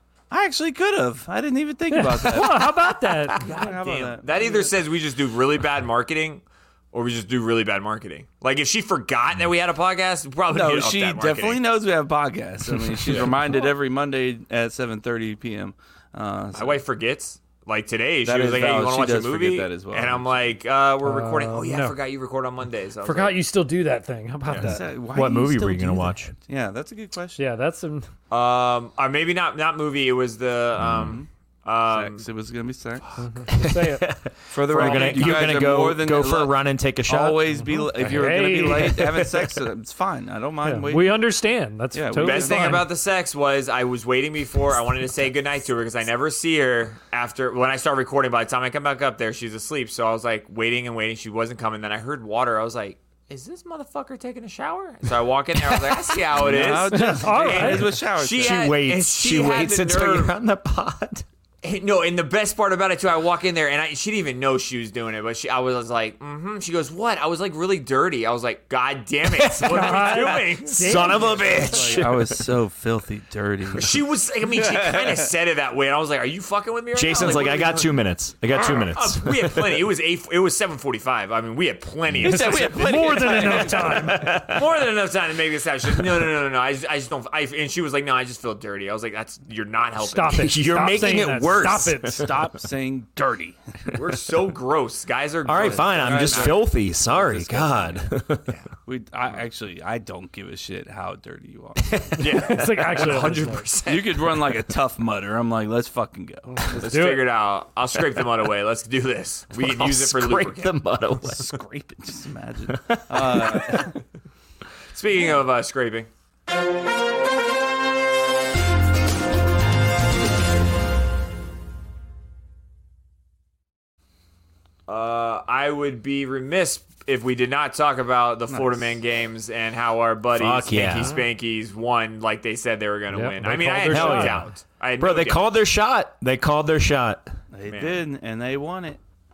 "I actually could have. I didn't even think about that." Well, how about that? How about Damn. that? That, either says we just do really bad marketing or we just do really bad marketing. Like if she forgot that we had a podcast, we probably No, need to up she that definitely marketing. knows we have podcasts. I mean, she's reminded every Monday at 7:30 p.m. Uh, My so wife forgets. Like today, she That was is like, "Hey, you valid. want She to watch a does forget movie?" that as well. And I'm like, uh, "We're recording." oh yeah, no. I forgot you record on Mondays. I was Forgot like, you still do that thing. How about that? so why what do you movie still were you do gonna that? watch? Yeah, that's a good question. Yeah, that's some. Um, or maybe not not movie. It was the Mm-hmm. um, um Sex. It was gonna be sex. Say it. Further We're on, gonna, you you're guys gonna are go more than go for a look, run and take a shot. Always be if you're gonna be Hey. late having sex. uh, It's fine. I don't mind Yeah, waiting. we understand. That's Yeah, we- totally best thing fine. about the sex was I was waiting before. I wanted to say goodnight to her because I never see her after when I start recording. By the time I come back up there, she's asleep. So I was like waiting and waiting. She wasn't coming. Then I heard water. I was like, "Is this motherfucker taking a shower?" So I walk in there. I was like, "I see how it is." No, just- All it is right. with shower. She sex. she had- and waits. she She, had waits the until nerve. you're on the pod. Hey, No, and the best part about it too, I walk in there and I, she didn't even know she was doing it, but she, I was like, mm-hmm. She goes, "What?" I was like, really dirty. I was like, "God damn it, what are we doing?" Son of a bitch. I was so filthy dirty. She was, I mean, she kind of said it that way, and I was like, "Are you fucking with me?" Right now?" Jason's like, what I are got we two minutes. I got two doing?" minutes. Uh, we had plenty. It was eight. It was seven forty-five. I mean, we had plenty. Of we had plenty More than enough time. more than enough time to make this happen. She's like, no, no, no, no, no. I just, I just don't. I, and she was like, no, I just feel dirty. I was like, that's you're not helping. Stop it. You're Stop making saying it that. worse. Stop it. Stop saying dirty. We're so gross. Guys are. All right, gross. fine. I'm All just right. filthy. Sorry, God. We I, actually I don't give a shit how dirty you are. Yeah, It's like actually hundred percent. You could run like a tough mutter. I'm like, let's fucking go. Let's do it. figure it. out. I'll scrape the mud away. Let's do this. We can I'll use it for scrape lubricant. the mud away. Scrape it. Just imagine. Speaking of uh, scraping, uh, I would be remiss if we did not talk about the Florida Man games and how our buddies Fuck Spanky yeah. Spankies won like they said they were going to Yep, win. they I mean, I called had their no shot. doubt. I had Bro, no they doubt. called their shot. They called their shot. They did, and they won it.